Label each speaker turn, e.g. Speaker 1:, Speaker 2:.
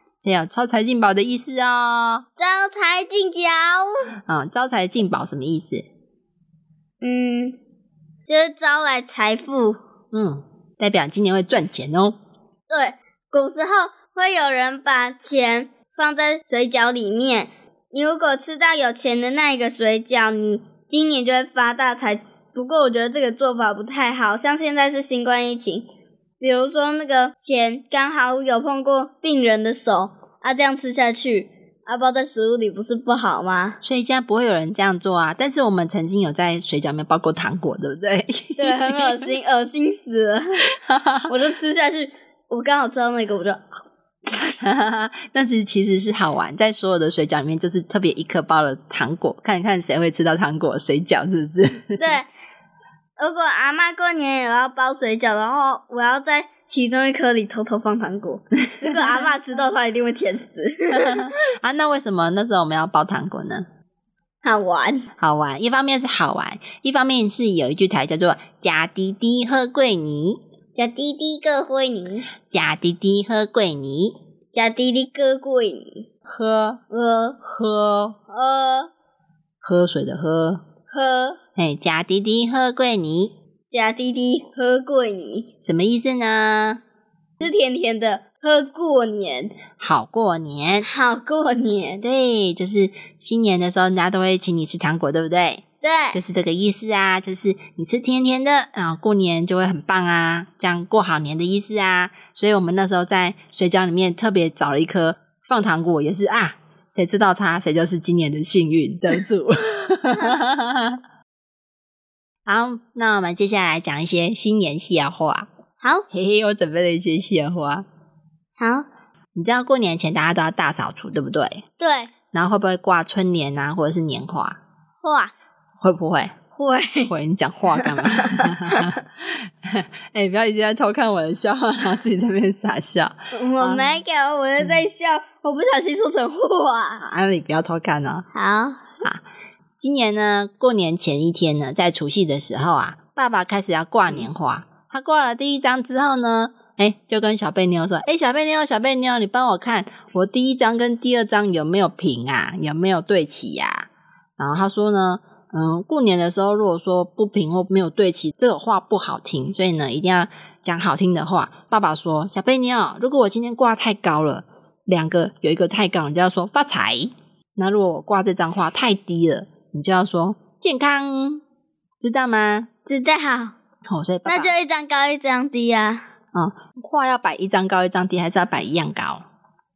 Speaker 1: 这有招财进宝的意思哦。
Speaker 2: 招财进角，
Speaker 1: 啊、招财进宝什么意思？
Speaker 2: 嗯，就是招来财富。
Speaker 1: 嗯，代表今年会赚钱哦。
Speaker 2: 对，古时候会有人把钱放在水饺里面，你如果吃到有钱的那一个水饺，你今年就会发大财。不过我觉得这个做法不太好，像现在是新冠疫情，比如说那个钱刚好有碰过病人的手，啊这样吃下去，啊包在食物里不是不好吗？
Speaker 1: 所以现在不会有人这样做啊。但是我们曾经有在水饺里面包过糖果，对不对？
Speaker 2: 对，很恶心，恶心死了， 我就吃下去，我刚好吃到那个，我就
Speaker 1: 但是其实是好玩，在所有的水饺里面，就是特别一颗包了糖果，看看谁会吃到糖果水饺，是不是？
Speaker 2: 对，如果阿妈过年也要包水饺，然后我要在其中一颗里偷偷放糖果，如果阿妈吃到，她一定会甜死，
Speaker 1: 啊，那为什么那时候我们要包糖果呢？
Speaker 2: 好玩。
Speaker 1: 好玩，一方面是好玩，一方面是有一句台叫做“假滴滴喝桂泥，
Speaker 2: 假滴滴各会你，
Speaker 1: 假滴滴喝桂泥，
Speaker 2: 假滴滴各会你，
Speaker 1: 喝
Speaker 2: 呃
Speaker 1: 喝
Speaker 2: 呃
Speaker 1: 喝水的喝，
Speaker 2: 喝，
Speaker 1: 哎，假滴滴喝桂泥”
Speaker 2: 假滴滴喝过你，
Speaker 1: 什么意思呢？
Speaker 2: 吃甜甜的，喝过年，
Speaker 1: 好过年。
Speaker 2: 好过年。
Speaker 1: 对，就是新年的时候，人家都会请你吃糖果，对不对？
Speaker 2: 对，
Speaker 1: 就是这个意思啊，就是你吃甜甜的，然后过年就会很棒啊，这样过好年的意思啊。所以我们那时候在水饺里面特别找了一颗放糖果，也是啊，谁吃到它，谁就是今年的幸运得主。 好，那我们接下来讲一些新年笑话。
Speaker 2: 好
Speaker 1: 嘿嘿，我准备了一些笑话。
Speaker 2: 好
Speaker 1: 你知道过年前大家都要大扫除，对不对？
Speaker 2: 对，
Speaker 1: 然后会不会挂春联啊，或者是年画？
Speaker 2: 画
Speaker 1: 会不会？
Speaker 2: 会
Speaker 1: 会，你讲话干嘛？ 哎、不要一直在偷看我的笑话，然后自己在那边傻笑。
Speaker 2: 我没有，我是在笑，我不小心说成画。
Speaker 1: 啊，你不要偷看哦。
Speaker 2: 好，
Speaker 1: 今年呢，过年前一天呢，在除夕的时候啊，爸爸开始要挂年画。他挂了第一张之后呢，哎，就跟小贝妞说，哎，小贝妞，小贝妞，你帮我看我第一张跟第二张有没有平啊，有没有对齐呀、然后他说呢，嗯，过年的时候如果说不平或没有对齐，这种话不好听，所以呢，一定要讲好听的话。爸爸说，小贝妞，如果我今天挂太高了，两个有一个太高，你就要说发财；那如果我挂这张画太低了，你就要说健康，知道吗？
Speaker 2: 知道，
Speaker 1: 哦，所以爸
Speaker 2: 那
Speaker 1: 爸
Speaker 2: 就一张高一张低啊，
Speaker 1: 画要摆一张高一张低，还是要摆一样高？